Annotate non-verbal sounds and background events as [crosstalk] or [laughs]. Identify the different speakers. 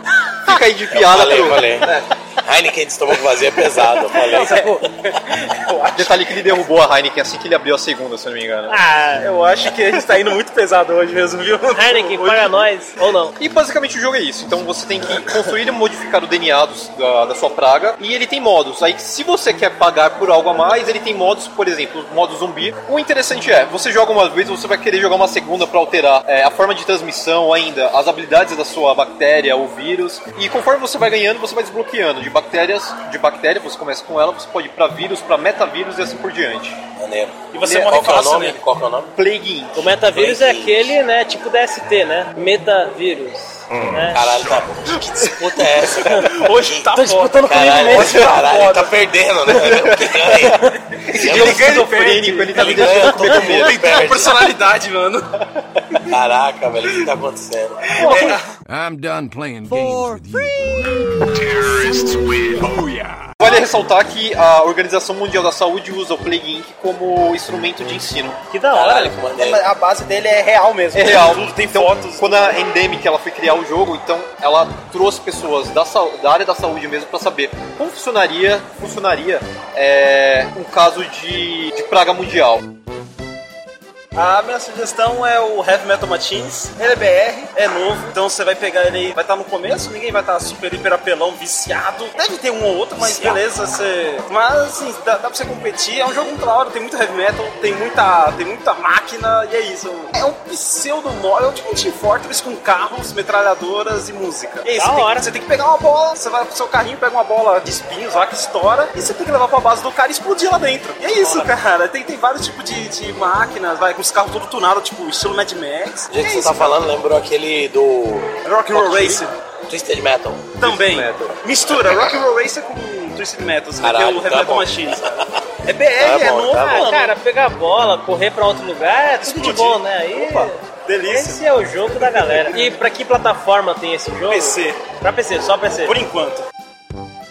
Speaker 1: Fica aí de piada.
Speaker 2: falei,
Speaker 1: pro-
Speaker 2: falei.
Speaker 1: É.
Speaker 2: Heineken de estômago vazio é pesado, eu falei.
Speaker 1: Detalhe que ele derrubou a Heineken assim que ele abriu a segunda, se eu não me engano.
Speaker 3: Ah,
Speaker 4: Eu acho que a gente tá indo muito pesado hoje mesmo, viu?
Speaker 3: Heineken,
Speaker 4: Hoje-
Speaker 3: paga nós. Ou não.
Speaker 1: E basicamente o jogo é isso. Então você tem que construir e modificar o DNA dos- da, da sua praga. E ele tem modos. Aí se você quer pagar por algo a mais, ele tem modos, por exemplo, modo zumbi. O interessante é, você joga uma vez, você vai querer jogar uma segunda pra alterar é, a forma de transmissão ainda, as habilidades da sua bactéria ou vírus. E conforme você vai ganhando, você vai desbloqueando de bactérias, de bactéria, você começa com ela, você pode ir pra vírus, pra metavírus e assim por diante.
Speaker 2: Maneiro.
Speaker 4: E você
Speaker 2: Qual
Speaker 4: morre
Speaker 2: que é o
Speaker 4: fácil,
Speaker 2: nome?
Speaker 4: né?
Speaker 2: Qual que é o nome?
Speaker 1: Plague Inc.
Speaker 3: O metavírus é
Speaker 2: Bem, sim.
Speaker 3: aquele, né? Tipo DST, né? Metavírus. né?
Speaker 2: Caralho, tá bom. Que disputa é essa, cara?
Speaker 4: Hoje tá
Speaker 3: Tô
Speaker 4: foda.
Speaker 3: disputando comigo
Speaker 2: Caralho,
Speaker 3: mesmo.
Speaker 2: caralho, tá perdendo, né? O que ganha?
Speaker 1: Ele é esquizofrênico, ele tá me
Speaker 2: Ele ganha
Speaker 1: deixando
Speaker 2: todo
Speaker 1: comer
Speaker 2: mundo
Speaker 1: comida.
Speaker 2: e perde.
Speaker 4: Personalidade, mano.
Speaker 2: Caraca, velho, o que tá acontecendo?
Speaker 1: É.
Speaker 5: I'm done playing games with you.
Speaker 1: Vale ressaltar que a Organização Mundial da Saúde usa o Plague Inc. como instrumento de ensino.
Speaker 4: né?
Speaker 3: Que da hora.
Speaker 2: Caralho, que maneiro.
Speaker 4: A base dele é real mesmo.
Speaker 1: É real.
Speaker 4: Tudo tem
Speaker 1: então,
Speaker 4: fotos.
Speaker 1: Quando a Endemic ela foi criar o jogo, então ela trouxe pessoas da, sau- da área da saúde mesmo pra saber como funcionaria, funcionaria é, um caso de, de praga mundial.
Speaker 4: A minha sugestão é o Heavy Metal Machines. Ele é BR, é novo, então você vai pegar ele aí. Vai estar no começo, ninguém vai estar super hiper apelão, viciado. Deve ter um ou outro, mas
Speaker 2: Viciado.
Speaker 4: beleza, você. Mas assim, dá, dá pra você competir. É um jogo muito da hora, tem muito heavy metal, tem muita, tem muita máquina e é isso. É um pseudo mod, é um tipo um Team Fortress com carros, metralhadoras e música. E aí,
Speaker 3: Da
Speaker 4: você tem,
Speaker 3: hora.
Speaker 4: você tem que pegar uma bola, você vai pro seu carrinho, pega uma bola de espinhos lá que estoura, e você tem que levar pra base do cara e explodir lá dentro. E é isso, cara. Tem, tem vários tipos de, de máquinas, vai, com os carros todo tunados, tipo estilo Mad Max.
Speaker 2: Do
Speaker 4: E
Speaker 2: jeito
Speaker 4: é
Speaker 2: que você
Speaker 4: isso,
Speaker 2: tá falando, lembrou aquele do
Speaker 4: Rock and Roll Racer
Speaker 2: Twisted Metal.
Speaker 4: também.
Speaker 1: Metal.
Speaker 2: [laughs]
Speaker 4: Mistura Rock and Roll Racer com Twisted Metal, você vai ter
Speaker 2: Caralho,
Speaker 4: o
Speaker 2: tá
Speaker 4: Heavy Metal
Speaker 2: bom.
Speaker 4: Machines. É BR,
Speaker 2: Tá
Speaker 4: é
Speaker 2: bom,
Speaker 4: novo,
Speaker 2: tá
Speaker 3: Ah,
Speaker 4: mano.
Speaker 3: cara, pegar a bola, correr pra outro lugar, é tudo de
Speaker 4: Explodir.
Speaker 3: bom, né? Aí,
Speaker 4: delícia.
Speaker 3: Esse é o jogo da galera. E pra que plataforma tem esse jogo?
Speaker 4: PC.
Speaker 3: Pra PC, só PC.
Speaker 4: Por enquanto.
Speaker 2: [laughs]